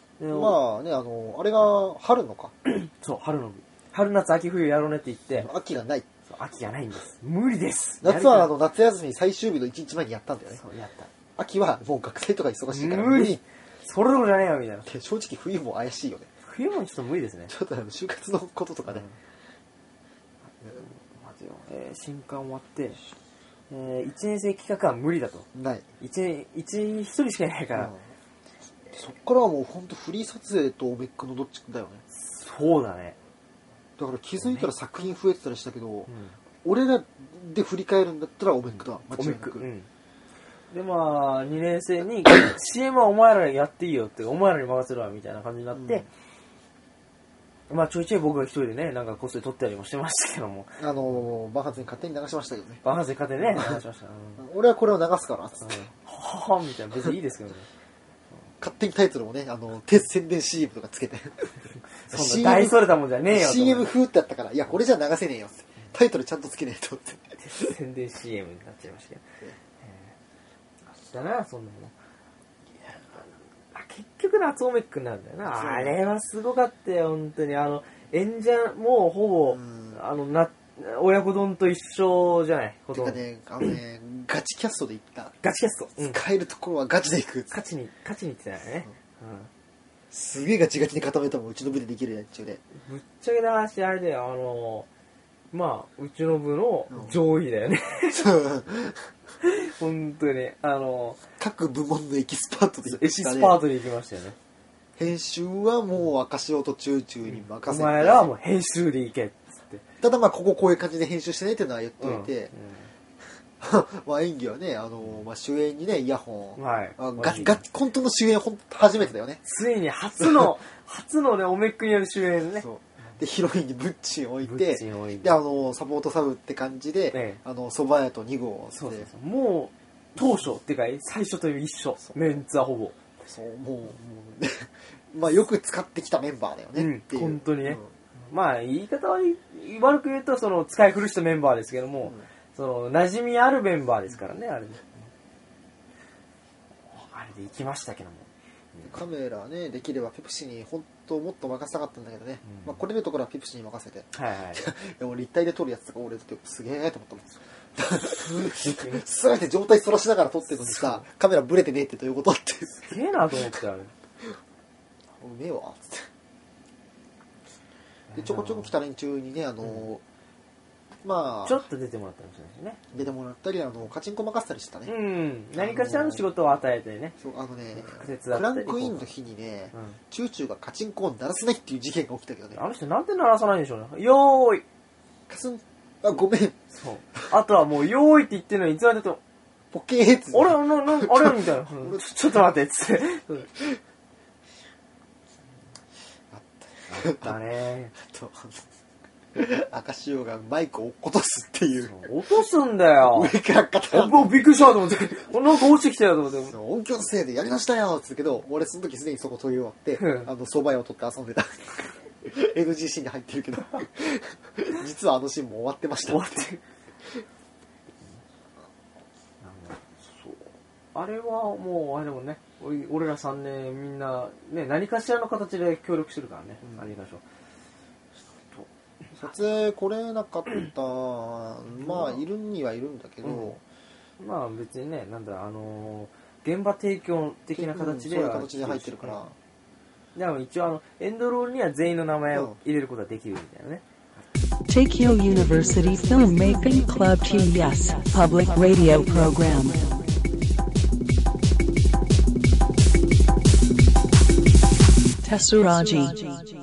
うんでまあねあのあれが春のかそう春の春夏秋冬やろうねって言って秋がないそう秋がないんです無理です夏はやあるの夏休み最終日の1日前にやったんだよ気ねないそうやった秋はもう学生とか忙しいから無理それどころじゃねえよみたいなで正直冬も怪しいよね冬もちょっと無理ですねちょっとあの就活のこととかね、待てよ、えー新刊終わって、え1年生企画は無理だとない、 1年1人しかいないから、うんそっからはもう本当フリー撮影とメックのどっちだよねそうだね、だから気づいたら作品増えてたりしたけど、うん、俺らで振り返るんだったらオメックだ、間オ違いメッなク、くうん、でまあ2年生に CM はお前らやっていいよってお前らに任せるわみたいな感じになって、まあちょいちょい僕が一人でねなんかこっそり撮ったりもしてましたけどもあのー、バンハツに勝手に流しましたけどねバカせ勝手にね話しました、うん俺はこれを流すからっつって、うん ははみたいな別にいいですけどね勝手にタイトルもねあの鉄宣伝 CM とかつけて そんな大それたもんじゃねえよと CM 風ってあったからいやこれじゃ流せねえよっつってタイトルちゃんとつけねえとって 宣伝 CM になっちゃいましたけど、えー、あったなそんなのいやあ結局夏オメックなんだよそうなあれはすごかったよ本当にあの演者もうほぼ、うんあのな親子丼と一緒じゃないほてとんかど、ねあのねガチキャストで行ったガチキャスト、うん、使えるところはガチで行くっつって勝ちに勝ちにいってたよね、うんすげえガチガチに固めたもんうちの部でできるやつ中で ぶっちゃけな話あれだよあのまあうちの部の上位だよね、 そう本当にあの各部門のエキスパートで行ったねエキスパートに行きましたよね編集はもう赤潮とチューチューにお任せて、前らはもう編集で行けっつってただまあこここういう感じで編集してねっていうのは言っといて、う まあ演技はね、あのまあ、主演にねイヤホんン、はいあガチガチ本当の主演ほんと初めてだよねついに初 の初のねおめっくによる主演ねそうでヒロインにブッチン置いブッチてン置いてであのサポートサブって感じで、ええあの蕎麦屋と2号をそうそうでそうもう当初っていうか最初と一緒メンツはほぼそうもうもうね まあよく使ってきたメンバーだよね、うんっていう本当にねまあ言い方はい悪く言うとその使い古したメンバーですけどうんも、その馴染みあるメンバーですからねあれであれで行きましたけどもカメラねできればペプシに本当もっと任せたかったんだけどね、うんまあ、来れるところはペプシに任せて はいはいでも立体で撮るやつとか俺だってすげえと思ったもんすべて状態そらしながら撮ってるのにさ、カメラブレてねえってどういうことって。すげえなと思ってあれうめえわ、つって。で、ちょこちょこ来た連中にね、あの、まちょあ、っと出てもらったかもしれないしね出てもらったり、あの、カチンコ任せたりしてたね。うん何かしらの仕事を与えてね、そう、あのね、複雑クだったラりンクインの日にねう、んチューチューがカチンコを鳴らせないっていう事件が起きたけどね。あの人なんで鳴らさないんでしょうね。よーい。カスン、あ、ごめん、そう。あとはもう、よーいって言ってるのに、いつまでと、ポケーっつってあれ、な、な、あれみたいな。うんちょちょっと待って、つって。だね。と、赤潮がマイクを落っことすっていう。 落とすんだよ。上から肩おびっくりしたと思って。なんか落ちてきたよと思って。音響のせいでやりましたよっつうけど、俺その時すでにそこ取り終わって、うんあの、蕎麦屋を取って遊んでた。NG シーンに入ってるけど、 実はあのシーンも終わってました。終わってる。そうあれはもう、あれでもね、おい俺ら3年みんな、ね、何かしらの形で協力してるからね。うん何かしら。撮影来れなかった、まあ、いるにはいるんだけど、うんまあ別にね、なんだ、あのー現場提供的な形でうんそういうは形で入ってるから、でも一応あのエンドロールには全員の名前を入れることができるみたいなね、 Tokyo University Filmmaking Club TES Public Radio Program. Tessuraji.